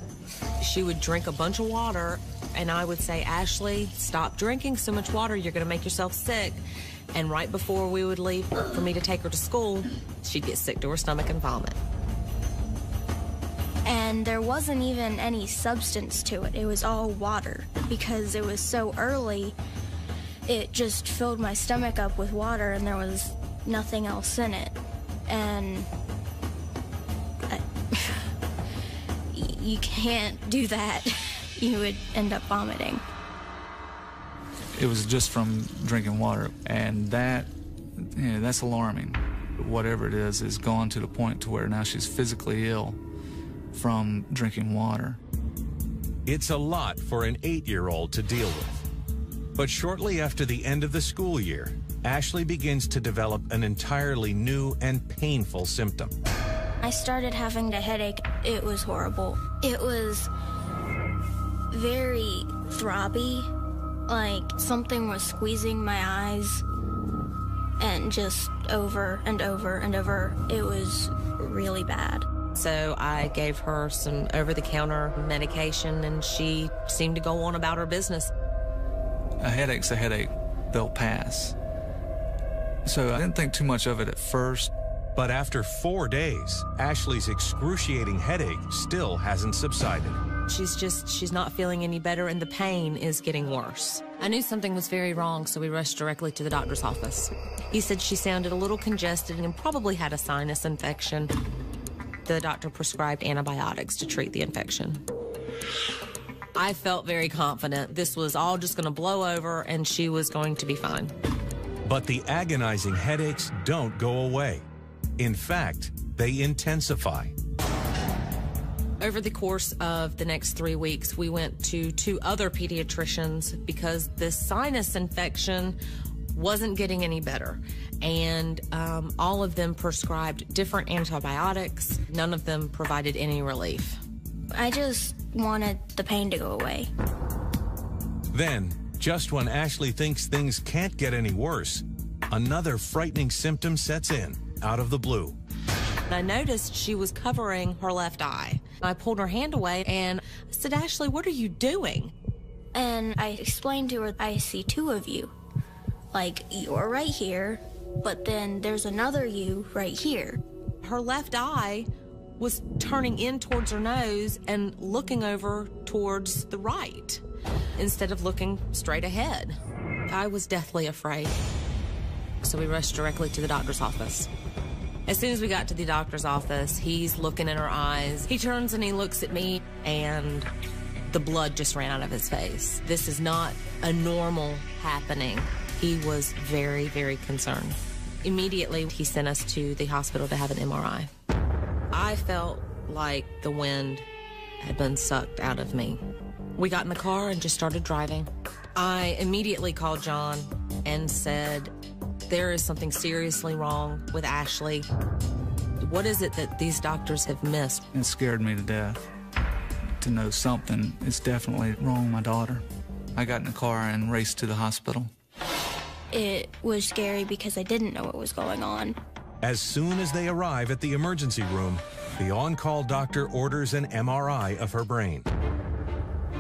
she would drink a bunch of water and I would say, Ashley, stop drinking so much water. You're going to make yourself sick. And right before we would leave for me to take her to school, she'd get sick to her stomach and vomit. And there wasn't even any substance to it. It was all water because it was so early. It just filled my stomach up with water and there was nothing else in it. And you can't do that. You would end up vomiting. It was just from drinking water, and that, yeah, that's alarming. Whatever it is, is gone to the point to where now she's physically ill from drinking water. It's a lot for an eight-year-old to deal with. But shortly after the end of the school year, Ashley begins to develop an entirely new and painful symptom. I started having a headache. It was horrible. It was very throbby, like something was squeezing my eyes, and just over and over and over. It was really bad. So I gave her some over the counter medication and she seemed to go on about her business. A headache's a headache, they'll pass. So I didn't think too much of it at first. But after four days, Ashley's excruciating headache still hasn't subsided. She's just, she's not feeling any better and the pain is getting worse. I knew something was very wrong, so we rushed directly to the doctor's office. He said she sounded a little congested and probably had a sinus infection. The doctor prescribed antibiotics to treat the infection. I felt very confident this was all just going to blow over and she was going to be fine. But the agonizing headaches don't go away. In fact, they intensify. Over the course of the next three weeks, we went to two other pediatricians because this sinus infection wasn't getting any better. And um, all of them prescribed different antibiotics. None of them provided any relief. I just wanted the pain to go away. Then, just when Ashley thinks things can't get any worse, another frightening symptom sets in out of the blue. I noticed she was covering her left eye. I pulled her hand away and I said, Ashley, what are you doing? And I explained to her, I see two of you. Like, you're right here, but then there's another you right here. Her left eye was turning in towards her nose and looking over towards the right instead of looking straight ahead. I was deathly afraid. So we rushed directly to the doctor's office. As soon as we got to the doctor's office, he's looking in her eyes. He turns and he looks at me, and the blood just ran out of his face. This is not a normal happening. He was very, very concerned. Immediately, he sent us to the hospital to have an MRI. I felt like the wind had been sucked out of me. We got in the car and just started driving. I immediately called John and said, there is something seriously wrong with Ashley. What is it that these doctors have missed? It scared me to death. To know something is definitely wrong with my daughter. I got in the car and raced to the hospital. It was scary because I didn't know what was going on. As soon as they arrive at the emergency room, the on call doctor orders an MRI of her brain.